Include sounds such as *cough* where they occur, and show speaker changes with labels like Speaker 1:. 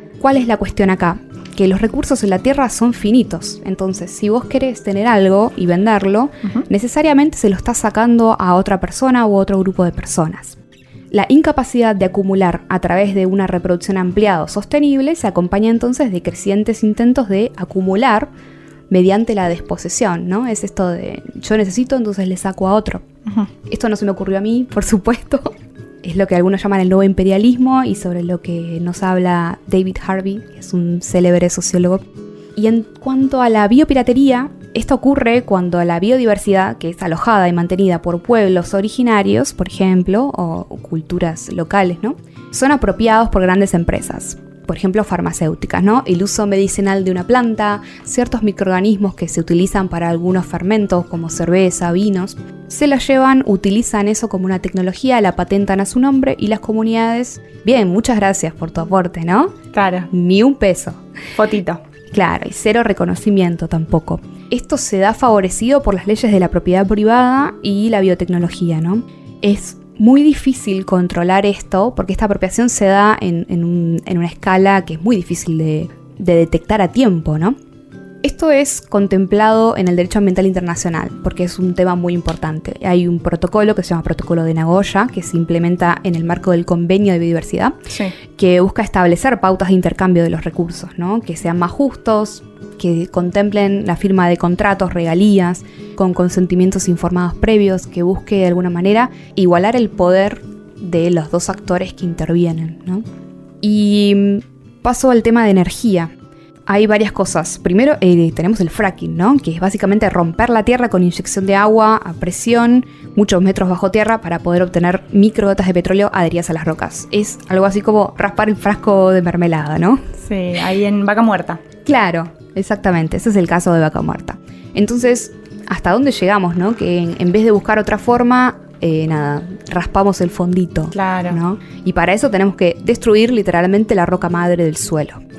Speaker 1: ¿Cuál es la cuestión acá? Que los recursos en la tierra son finitos. Entonces, si vos querés tener algo y venderlo, necesariamente se lo estás sacando a otra persona u otro grupo de personas. La incapacidad de acumular a través de una reproducción ampliada o sostenible se acompaña entonces de crecientes intentos de acumular mediante la desposesión, ¿no? Es esto de yo necesito, entonces le saco a otro. Esto no se me ocurrió a mí, por supuesto. *laughs* Es lo que algunos llaman el nuevo imperialismo y sobre lo que nos habla David Harvey, que es un célebre sociólogo. Y en cuanto a la biopiratería, esto ocurre cuando la biodiversidad, que es alojada y mantenida por pueblos originarios, por ejemplo, o culturas locales, ¿no? Son apropiados por grandes empresas. Por ejemplo, farmacéuticas, ¿no? El uso medicinal de una planta, ciertos microorganismos que se utilizan para algunos fermentos como cerveza, vinos, se la llevan, utilizan eso como una tecnología, la patentan a su nombre y las comunidades, bien, muchas gracias por tu aporte, ¿no?
Speaker 2: Claro.
Speaker 1: Ni un peso.
Speaker 2: Fotito.
Speaker 1: Claro, y cero reconocimiento tampoco. Esto se da favorecido por las leyes de la propiedad privada y la biotecnología, ¿no? Es muy difícil controlar esto porque esta apropiación se da en, en un- en una escala que es muy difícil de, de detectar a tiempo, ¿no? Esto es contemplado en el derecho ambiental internacional porque es un tema muy importante. Hay un protocolo que se llama Protocolo de Nagoya que se implementa en el marco del Convenio de Biodiversidad
Speaker 2: Sí.
Speaker 1: que busca establecer pautas de intercambio de los recursos, ¿no? que sean más justos, que contemplen la firma de contratos, regalías, con consentimientos informados previos, que busque de alguna manera igualar el poder de los dos actores que intervienen. ¿no? Y mm, paso al tema de energía. Hay varias cosas. Primero eh, tenemos el fracking, ¿no? Que es básicamente romper la tierra con inyección de agua a presión, muchos metros bajo tierra, para poder obtener microgotas de petróleo adheridas a las rocas. Es algo así como raspar el frasco de mermelada, ¿no?
Speaker 2: Sí, ahí en Vaca Muerta.
Speaker 1: Claro, exactamente. Ese es el caso de vaca muerta. Entonces, ¿hasta dónde llegamos, no? Que en, en vez de buscar otra forma, eh, nada, raspamos el fondito.
Speaker 2: Claro.
Speaker 1: ¿no? Y para eso tenemos que destruir literalmente la roca madre del suelo.